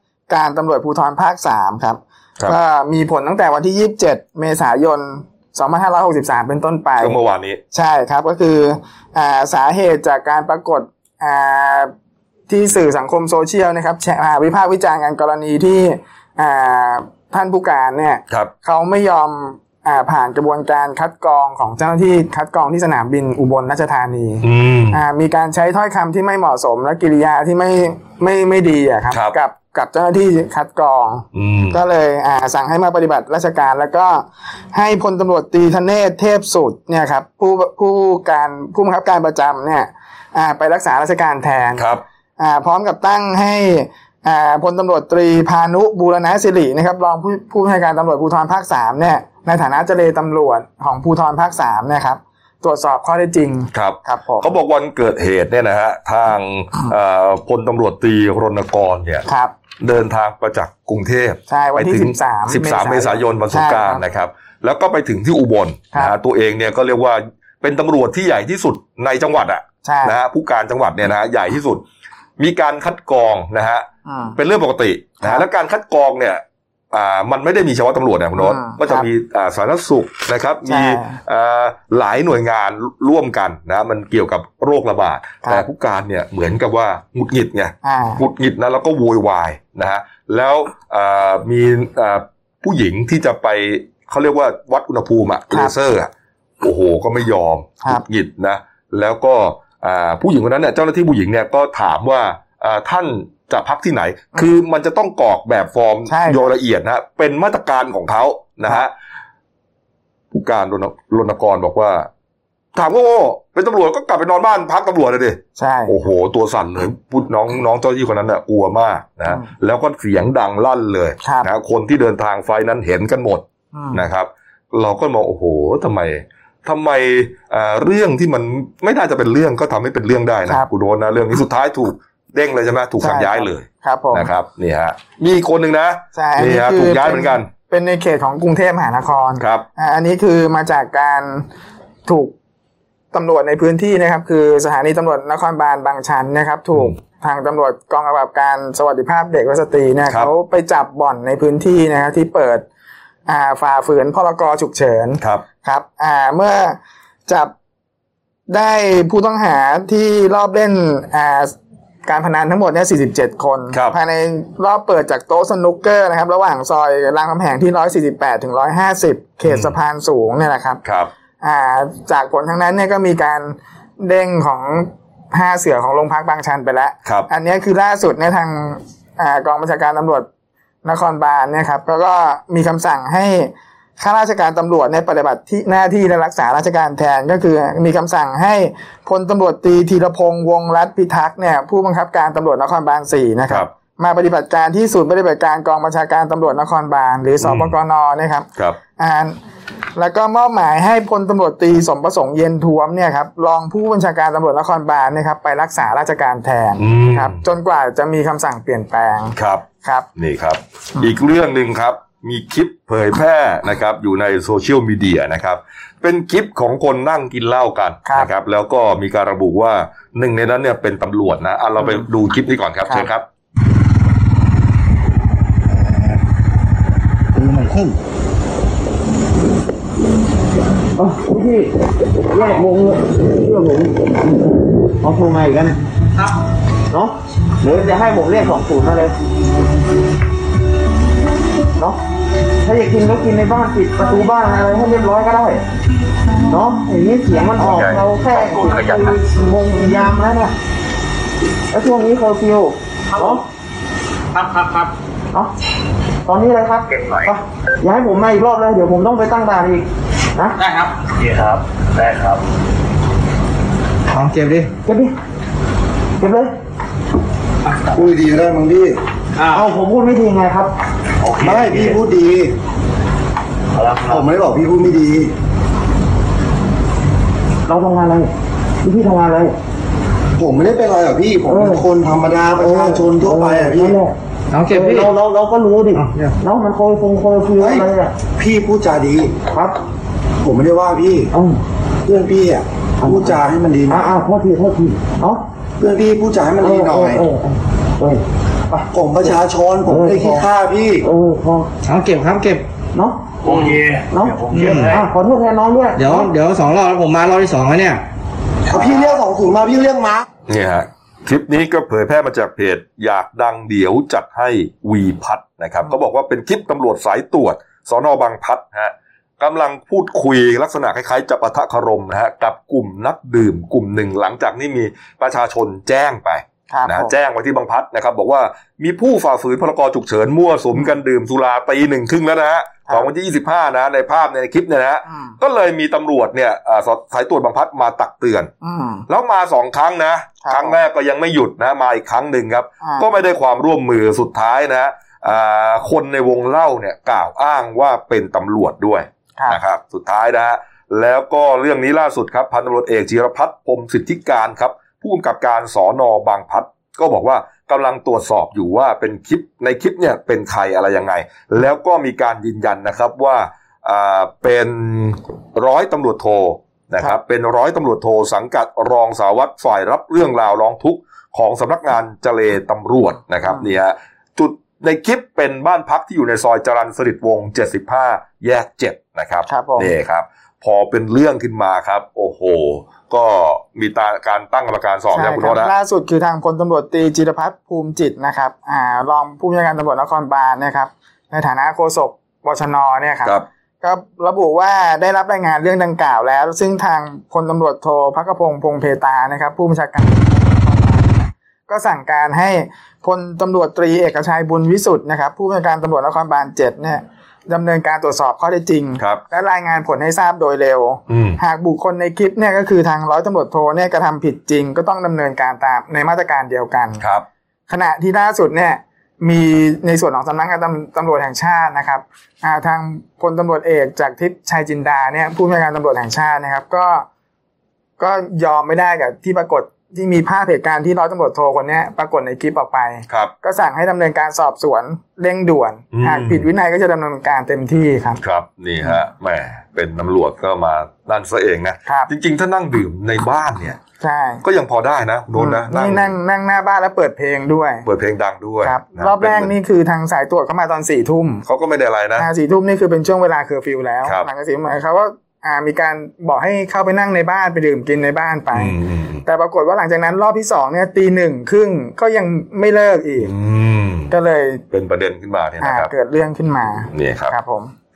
การตำรวจภูธรภาคสามครับ ครับ ก็มีผลตั้งแต่วันที่ 27 เมษายน 2563 เป็นต้นไป ก็เมื่อวานนี้ ใช่ครับก็คืออาสาเหตุจากการปรากฏอ่าที่สื่อสังคมโซเชียลนะครับแชร์อ่าวิพากษ์วิจารณ์กันกรณีที่อ่าท่านผู้การเนี่ย ครับ เขาไม่ยอมอาผ่านกระบวนการคัดกรองของเจ้าหน้าที่คัดกรองที่สนามบินอุบลราชธานี อืม อ่ามีการใช้ถ้อยคำที่ไม่เหมาะสมและกิริยาที่ไม่ไม่ไม่ดีอะครับ ครับ กับกับเจ้าหน้าที่คัดกรอง อืม ก็เลยอ่าสั่งให้มาปฏิบัติราชการแล้วก็ให้พลตำรวจตรีธเนศเทพสุดเนี่ยครับผู้ผู้การผู้บังคับการประจำเนี่ยอ่าไปรักษาราชการแทน ครับ อ่าพร้อมกับตั้งให้อ่าพลตำรวจตรีพานุบูรณสิรินะครับรองผู้ผู้บัญชาการตำรวจภูธรภาคสามเนี่ยในฐานะเจเลตำรวจของภูธรภาคสามเนี่ยครับตรวจสอบข้อได้จริง ครับ ครับผม เขาบอกวันเกิดเหตุเนี่ยนะฮะทางเอ่อพลตำรวจตรีรณกรเนี่ย ครับ เดินทางมาจากกรุงเทพ ใช่วันที่สิบสาม 13 เมษายนวันสงกราร ใช่คบ นะครับ แล้วก็ไปถึงที่อุบล ครับ นะฮะตัวเองเนี่ยก็เรียกว่าเป็นตำรวจที่ใหญ่ที่สุดในจังหวัดอะ ใช่ นะฮะผู้การจังหวัดเนี่ยนะฮะใหญ่ที่สุด มีการคัดกรองนะฮะ อืม เป็นเรื่องปกตินะ ครั ฮะ บ แล้วการคัดกรองเนี่ยอ่ามันไม่ได้มีเฉพาะตำรวจนะคุณโนต อืม ก็จะมีอ่าสาธารณสุขนะครับ ใช่ มีอ่าหลายหน่วยงานร่วมกันนะมันเกี่ยวกับโรคระบาด ครับ แต่ผู้การเนี่ยเหมือนกับว่าหงุดหงิดไง อ่า หงุดหงิดนะแล้วก็โวยวายนะฮะแล้วเอ่อมีเอ่อผู้หญิงที่จะไปเขาเรียกว่าวัดอุณหภูมิอะ ค เล รับ เซอร์อะโอ้โห ก็ไม่ยอม ค ห รั งุ บ ดหงิดนะแล้วก็อ่าผู้หญิงคนนั้นเนี่ยเจ้าหน้าที่ผู้หญิงเนี่ยก็ถามว่าอ่าท่านจะพักที่ไหน คือมันจะต้องกรอกแบบฟอร์ม ใช่ โดยละเอียดนะฮะเป็นมาตรการของเขานะฮะผู้การรณรณกรบอกว่า ถามว่าโอ้เป็นตำรวจก็กลับไปนอนบ้านพักตำรวจเลยดิ ใช่ โอ้โห ตัวสั่นเลยพูดน้องน้องเจ้าหน้าที่คนนั้นน่ะกลัวมากนะ อืม แล้วก็เสียงดังลั่นเลย ครับ นะ คนที่เดินทางไฟล์นั้นเห็นกันหมด อืม นะครับ เราก็มองโอ้โหทำไมทำไมเอ่อเรื่องที่มันไม่น่าจะเป็นเรื่องก็ทำให้เป็นเรื่องได้นะครับ กูโดนนะเรื่องนี้สุดท้ายถูกเด้งเลยใช่ไหมถูกสั่งย้ายเลย ครับผม นะครับนี่ฮะมีอีกคนหนึ่งนะ ใช่อัน นี่ นี้ ฮะ คือ ถูกย้ายเหมือนกัน เป็นในเขตของกรุงเทพมหานคร ครับ อ่าอันนี้คือมาจากการถูกตำรวจในพื้นที่นะครับ คือสถานีตำรวจนครบาลบางชันนะครับ ถูก อื ทางตำรวจกองกำกับการสวัสดิภาพเด็กและสตรีเนี่ย ครับ เขาไปจับบ่อนในพื้นที่นะครับที่เปิดอ่าฝ่าฝืนพรกฉุกเฉิน ครับ ครับอ่าเมื่อจับได้ผู้ต้องหาที่รอบเล่นอ่าการพนันทั้งหมดเนี่ย 47 คน ครับ ภายในรอบเปิดจากโต๊ะสนุกเกอร์นะครับ ระหว่างซอยรามคำแหงที่ 148 ถึง 150 เขตสะพานสูงเนี่ยแหละครับ ครับ อ่าจากผลทั้งนั้นเนี่ยก็มีการเด้งของ 5 เสือของโรงพักบางชันไปแล้ว ครับ อันเนี้ยคือล่าสุดเนี่ยทางอากองบัญชาการตำรวจนครบาลเนี่ยครับก็ก็มีคำสั่งให้ข้าราชการตำรวจเนี่ยปฏิบัติที่หน้าที่และรักษาราชการแทนก็คือมีคำสั่งให้พลตำรวจตรีธีรพงษ์วงศ์รัตน์พิทักษ์เนี่ยผู้บังคับการตำรวจนครบาลสี่นะค ครั รับ บ มาปฏิบัติการที่ศูนย์ปฏิบัติการกองบัญชาการตำรวจนครบาลหรือสปกนนะครับ ครับ อ่านแล้วก็มอบหมายให้พลตำรวจตรีสมประสงค์เย็นท้วมเนี่ยครับรองผู้บัญชาการตำรวจนครบาลเนี่ยครับไปรักษาราชการแทน อืม ครับจนกว่าจะมีคำสั่งเปลี่ยนแปลง ครับ ครับ นี่ครับ อีกเรื่องหนึ่งครับ มีคลิปเผยแพร่นะครับอยู่ในโซเชียลมีเดียนะครับ เป็นคลิปของคนนั่งกินเหล้ากัน ครับ นะครับ แล้วก็มีการระบุว่าหนึ่งในนั้นเนี่ยเป็นตำรวจนะอ่ะเราไปดูคลิปนี้ก่อนครับเชิญครับ ตีใหม่ขึ้นอ๋อพี่แยกวงเลยเชื่อผมเอาโทรมาอีกแล้วนะครับ เนาะเดี๋ยวจะให้ผมเรียกสองศูนย์มาเลย เนาะถ้าอยากกินก็กินในบ้านปิดประตูบ้านอะไรให้เรียบร้อยก็ได้ เนาะอย่างนี้เสียงมันออก ใช่ เราแค่ ขอบคุณขยันนะ คุยงงยามแล้วเนี่ย แล้วช่วงนี้เคอร์ฟิวเนาะ ครับครับครับ เอาตอนนี้เลยครับไปอย่าให้ผมมาอีกรอบเลย เดี๋ยวผมต้องไปตั้งด่านอีก นะ ได้ครับดีครับ ได้ครับ เอาเก็บดิ เก็บดิ เก็บเลย พูดดีได้มึงดิ เอาผมพูดไม่ดีไงครับ ไม่พี่พูดดี ผมไม่ได้บอกพี่พูดไม่ดี เราทำงานอะไรพี่พี่ทำงานอะไร ผมไม่ได้เป็นอะไรหรอกพี่ ผมเป็นคนธรรมดาประชาชนทั่วไปอะพี่ นั่นแหละ เอาเก็บพี่ เราเราเราก็รู้ดิ เอาเนี่ย เนาะมันโคยฟงโคยฟิว เฮ้ย อะไรอ่ะ พี่พูดจาดี ครับ ผมไม่ได้ว่าพี่ เอ้า เพื่อนพี่อ่ะพูดจาให้มันดี อ่า นะ อ่าโทษทีโทษทีเอ้า เพื่อนพี่พูดจาให้มันดีหน่อย เออเออเออเออไป ผมประชาชนผมไม่ได้ขี้ข้าพี่ เออพอ เอาเก็บครับเก็บ เนาะ โอเค เนาะ เยี่ยมเลย อ่ะขอโทษแทนน้องด้วย เดี๋ยวเดี๋ยวสองรอบแล้วผมมารอบที่สองแล้วเนี่ย เอาพี่เรียกสองศูนย์มาพี่เรียกมา นี่ฮะคลิปนี้ก็เผยแพร่มาจากเพจ อยากดังเดี๋ยวจัดให้วีพัฒน์นะครับก็บอกว่าเป็นคลิปตำรวจสายตรวจสอนอบางพลัดฮะกำลังพูดคุยลักษณะคล้ายๆจะปะทะคารมนะฮะกับกลุ่มนักดื่มกลุ่มหนึ่งหลังจากนี้มีประชาชนแจ้งไป ครับ นะ ผ ฮะ ม แจ้งไว้ที่บางพลัดนะครับบอกว่ามีผู้ฝ่าฝืนพรกฉุกเฉินมั่วสุมกันดื่มสุราตีหนึ่งครึ่งแล้วนะฮะของวันที่ 25 นะในภาพในคลิปเนี่ยนะฮะ อืม ก็เลยมีตำรวจเนี่ยอ่าสายตรวจบางพลัดมาตักเตือน อืม แล้วมาสองครั้งนะ ครับ ครั้งแรกก็ยังไม่หยุดนะ มาอีกครั้งหนึ่งครับ อ่า ก็ไม่ได้ความร่วมมือสุดท้ายนะอ่าคนในวงเล่าเนี่ยกล่าวอ้างว่าเป็นตำรวจด้วย ครับ นะครับ สุดท้ายนะฮะแล้วก็เรื่องนี้ล่าสุดครับพันตำรวจเอกจิรพัฒน์พรหมสิทธิการครับ ผู้กำกับการสอนอบางพลัดก็บอกว่ากำลังตรวจสอบอยู่ว่าเป็นคลิปในคลิปเนี่ยเป็นใครอะไรยังไง แล้วก็มีการยืนยันนะครับว่าอ่าเป็นร้อยตำรวจโทนะครับ เป็นร้อยตำรวจโทสังกัดรองสารวัตรฝ่ายรับเรื่องราวร้องทุกข์ของสำนักงานเจเลตำรวจนะครับ อืม นี่ฮะจุดในคลิปเป็นบ้านพักที่อยู่ในซอยจรัญสนิทวงศ์75 แยก 7 นะครับ ครับผม นี่ครับ พอเป็นเรื่องขึ้นมาครับ โอ้โห ก็มีตาการตั้งกรรมการสอบนะคุณโร ใช่ จ รั นะ ล่าสุดคือทางพลตำรวจตรีจิรพัฒน์ภูมิจิตนะครับอ่ารองผู้บัญชาการตำรวจนครบาลเนะครับ ในฐานะโฆษกบชนเนี่ยครับ ครับ ก็ระบุว่าได้รับรายงานเรื่องดังกล่าวแล้ว ซึ่งทางพลตำรวจโทพักพงษ์พงเพตานะครับ ผู้บัญชาการ ก็สั่งการให้พลตำรวจตรีเอกชัยบุญวิสุทธ์นะครับ ผู้บัญชาการตำรวจนครบาลเจ็ดเนี่ยดำเนินการตรวจสอบข้อได้จริง ครับ และรายงานผลให้ทราบโดยเร็ว อืม หากบุคคลในคลิปเนี่ยก็คือทางร้อยตำรวจโทเนี่ยกระทำผิดจริง ก็ต้องดำเนินการตามในมาตรการเดียวกัน ครับ ขณะที่ล่าสุดเนี่ยมีในส่วนของสำนักงานตำตำรวจแห่งชาตินะครับอ่าทางพลตำรวจเอกจากทิพย์ชัยจินดาเนี่ยผู้บัญชาการตำรวจแห่งชาตินะครับ ก็ ก็ยอมไม่ได้กับที่ปรากฏที่มีภาพเหตุการณ์ที่ร้อยตำรวจโทคนเนี้ยปรากฏในคลิปออกไป ครับ ก็สั่งให้ดำเนินการสอบสวนเร่งด่วน อืม หากผิดวินัยก็จะดำเนินการเต็มที่ครับ ครับนี่ฮะแหมเป็นตำรวจก็มานั่นซะเองนะครับ จริง ๆ ถ้านั่งดื่มในบ้านเนี่ย ใช่ ก็ยังพอได้นะโดนนะ นี่นั่งนั่งหน้าบ้านแล้วเปิดเพลงด้วย เปิดเพลงดังด้วย ครับ นะ รอบแรก เป็ นี่คือทางสายตรวจเข้ามาตอนสี่ทุ่ม เขาก็ไม่ได้อะไรนะ อ่าสี่ทุ่มนี่คือเป็นช่วงเวลาเคอร์ฟิวแล้ว ครับ หลังจากสี่ทุ่มเขาก็อ่ามีการบอกให้เข้าไปนั่งในบ้านไปดื่มกินในบ้านไป อืมอืม แต่ปรากฏว่าหลังจากนั้นรอบที่สองเนี่ยตีหนึ่งครึ่งก็ยังไม่เลิกอีก อืม ก็เลย เป็นประเด็นขึ้นมาเนี่ย อ่า นะครับ เกิดเรื่องขึ้นมา นี่ครับ ครับผม